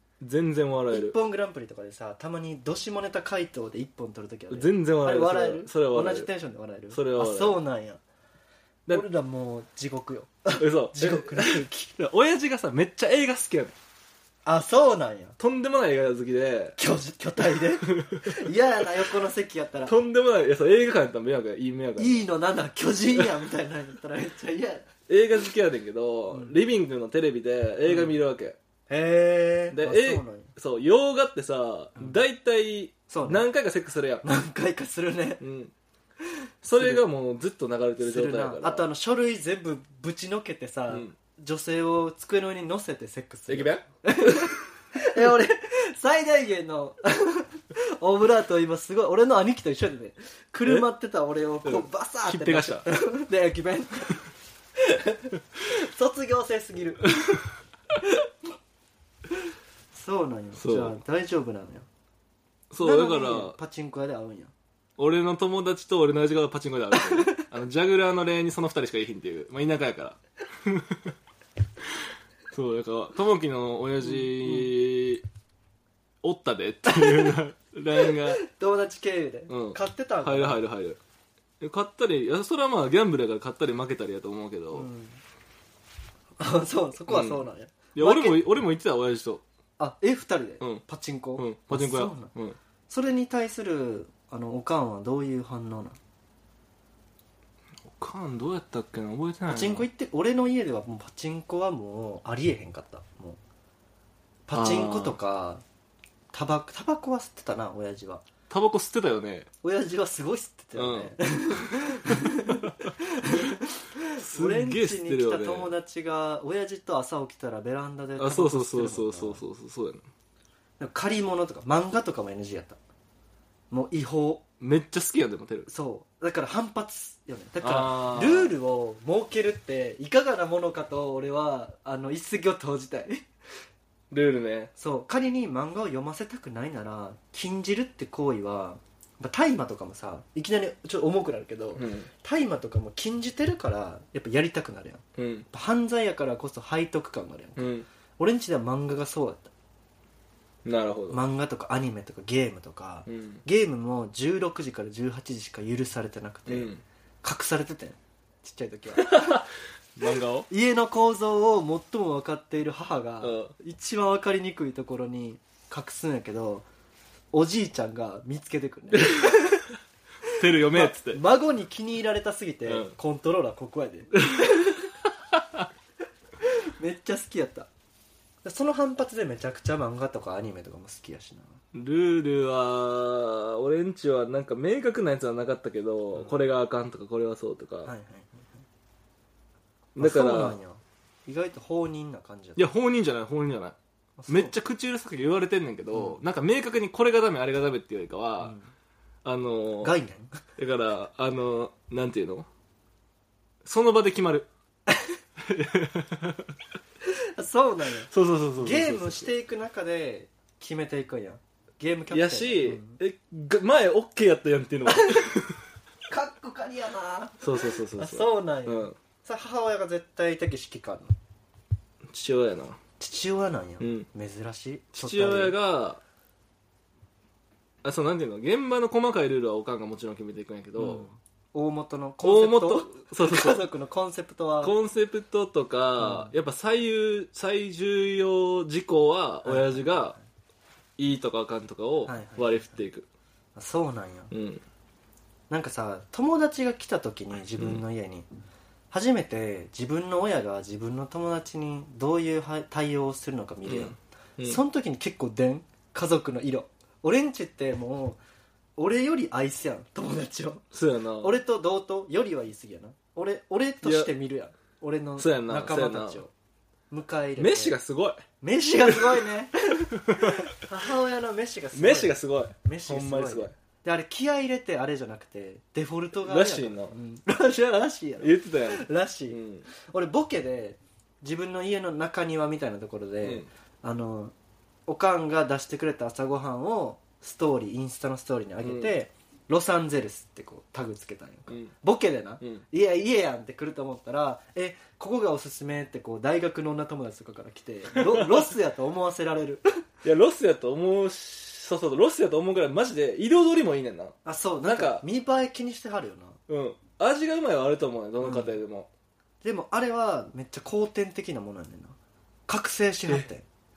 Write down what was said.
全然笑え一る本グランプリとかでさたまにど下ネタ回答で一本取るときあるやん全然あ笑れえる笑えるそれは笑え同じるテンションで笑えるそれは笑えあるそうなんやだ俺らもう地獄よ嘘地獄の空気え親父がさめっちゃ映画好きやねんあそうなんやとんでもない映画好きで巨人巨体で嫌やな横の席やったらとんでもないいやそう映画館やったら迷惑やいい迷惑やいいのなんだ巨人やみたいなのやったらめっちゃ嫌や映画好きやねんけど、うんリビングのテレビで映画見るわけ、へえで、あえそうなんやそう洋画ってさうん大体そうね何回かセックスするやん、何回かするねうん、それがもうずっと流れてるす状る態やかならあとあの書類全部ぶちのけてさ、うん女性を机の上に乗せてセックスす駅る弁え俺最大限の オブラートを今すごい俺の兄貴と一緒でね車ってた俺をこううんバサーってひっぺがしたた で駅弁卒業生すぎる そうなんよそうじゃあ大丈夫なのよそうなだかのにらパチンコ屋で会うんや俺の友達と俺の味がパチンコであるあのジャグラーの例にその二人しかいひんっていう、まあ、田舎やから そうだから友樹の親父、おったでっていう LINE が友達経由で、うん買ってたんか入る入る入るえ買ったりいやそれはまあギャンブルやから買ったり負けたりやと思うけど、うんあそうそこはそうなんや、いや俺も俺も言ってた親父と、あえ二人で、うんパチンコ、うん、パチンコあ屋そうなんう、ん、それに対するあのおかんはどういう反応なのおかんどうやったっけな覚えてないなパチンコ行って俺の家ではもうパチンコはもうありえへんかったもうパチンコとかタバコタバコは吸ってたな親父はタバコ吸ってたよね親父はすごい吸ってたよね、 すっ俺んげえ家吸ってにる来よたね友達が親父と朝起きたらベランダでタバあコ吸そっうてるそもうんそうなそうそうそうそうそうやなでも借り物とか漫画とかも NG やったもう違法めっちゃ好きやんでもテルそうだから反発よねだあからールールを設けるっていかがなものかと俺はあの一石を投じたい ルールねそう仮に漫画を読ませたくないなら禁じるって行為はやっぱ大麻とかもさいきなりちょっと重くなるけどうん、大麻とかも禁じてるからやっぱやりたくなるやんやっうんぱ犯罪やからこそ背徳感があるやんうん、俺んちでは漫画がそうだったなるほど、漫画とかアニメとかゲームとかうんゲームも16時から18時しか許されてなくて、う隠ん、されててちっちゃい時は漫画を家の構造を最も分かっている母がうん一番分かりにくいところに隠すんやけどおじいちゃんが見つけて くるねテル読めっつって孫に気に入られたすぎて、うんコントローラーここ やでめっちゃ好きやったその反発でめちゃくちゃ漫画とかアニメとかも好きやしなルールは俺んちはなんか明確なやつはなかったけど、うんこれがあかんとかこれはそうとか、はいはいはいだからあそうなんや意外と放任な感じやっいたや放任じゃない放任じゃないめっちゃゃ口うるさく言われてんねんけど、うなんか明確にこれがダメあれがダメっていうよりかは、あの概念 だからあのなんていうのその場で決まるそうなんやそうそうそうそうゲームしていく中で決めていくんやゲームキャプテンやし、うんえが前オッケーやったやんっていうのもかっこかりやな そうそうそうそうあそうなんや、うんさ母親が絶対的指揮官の父親やな父親なんや、うん珍しい父親があそうなんていうの現場の細かいルールはおかんがもちろん決めていくんやけど、うん大元の大コンセプト元そうそうそ家う族のコンセプトはコンセプトとか、うんやっぱ最優最重要事項は親父がいいとかあかんとかをはいはい割り振っていく、あそうなんやうんなんかさ友達が来た時に自分の家に、初めて自分の親が自分の友達にどういうは対応をするのか見るやん、うんその時に結構でん家族の色俺んちってもう俺より愛すやん友達をそうやな俺と同等よりは言い過ぎやな俺俺として見るやん俺のそうやな仲間たそうちやを迎え入れて飯がすごい飯がすごいね 母親の飯がすごい飯がすごい飯ほがんまにすすごごいいであれ気合い入れてあれじゃなくてデフォルトがあらるやんしいなうん、 らしいらしいやろ言ってたやん、らしい、うん俺ボケで自分の家の中庭みたいなところうで、んあのおかんが出してくれた朝ごはんをストーリーインスタのストーリーに上げて、ロサンゼルスってこうタグつけたんやんか、うんボケでな、うんいや家やんって来ると思ったら「えここがおすすめ」ってこう大学の女友達とかから来て ロロスやと思わせられるいやロスやと思うしそうそうロスやと思うぐらいマジで彩りもいいねんなあそうなんなんかか見栄え気にしてはるよなうん味がうまいはあると思うねどの家庭でも、でもあれはめっちゃ後天的なものやねんな覚醒しはってん